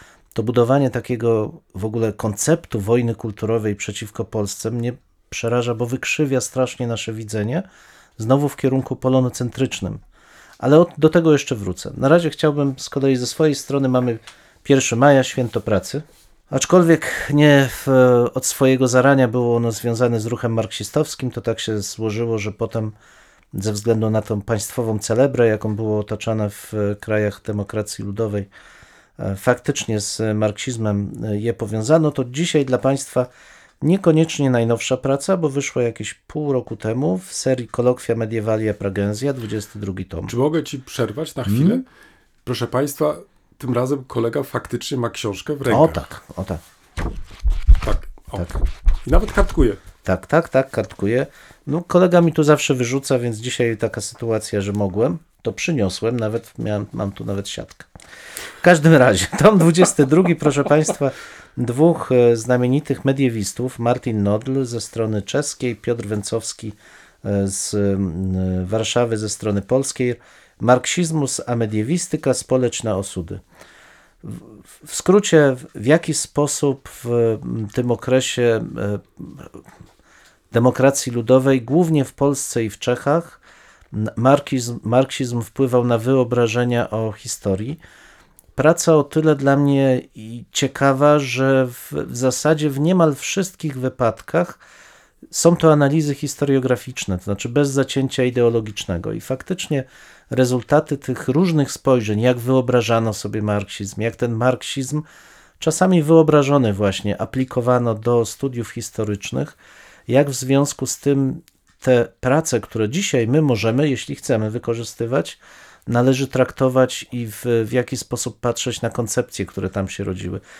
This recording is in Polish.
To budowanie takiego w ogóle konceptu wojny kulturowej przeciwko Polsce mnie przeraża, bo wykrzywia strasznie nasze widzenie, znowu w kierunku polonocentrycznym. Ale do tego jeszcze wrócę. Na razie chciałbym z kolei ze swojej strony mamy 1 maja, święto pracy. Aczkolwiek nie w, od swojego zarania było ono związane z ruchem marksistowskim, to tak się złożyło, że potem ze względu na tą państwową celebrę, jaką było otaczane w krajach demokracji ludowej, e, faktycznie z marksizmem je powiązano, to dzisiaj dla Państwa Niekoniecznie najnowsza praca, bo wyszła jakieś pół roku temu w serii Kolokwia Medievalia Pragenzja, 22 tom. Czy mogę ci przerwać na chwilę? Mhm. Proszę państwa, tym razem kolega faktycznie ma książkę w rękach. O tak, o tak, tak. O. tak. I nawet kartkuje. Tak, tak, tak, kartkuję. No, kolega mi tu zawsze wyrzuca, więc dzisiaj taka sytuacja, że mogłem, to przyniosłem, nawet miałem, mam tu nawet siatkę. W każdym razie, tom 22, proszę Państwa, dwóch e, znamienitych mediewistów, Martin Nodl ze strony czeskiej, Piotr Węcowski e, z mm, Warszawy ze strony polskiej, Marksizmus a mediewistyka, społeczne osudy. W skrócie, w jaki sposób w tym okresie e, demokracji ludowej, głównie w Polsce i w Czechach, marksizm, marksizm wpływał na wyobrażenia o historii. Praca o tyle dla mnie ciekawa, że w, w zasadzie w niemal wszystkich wypadkach są to analizy historiograficzne, to znaczy bez zacięcia ideologicznego. I faktycznie rezultaty tych różnych spojrzeń, jak wyobrażano sobie marksizm, jak ten marksizm, czasami wyobrażony właśnie, aplikowano do studiów historycznych, jak w związku z tym te prace, które dzisiaj my możemy, jeśli chcemy wykorzystywać, należy traktować i w, w jaki sposób patrzeć na koncepcje, które tam się rodziły.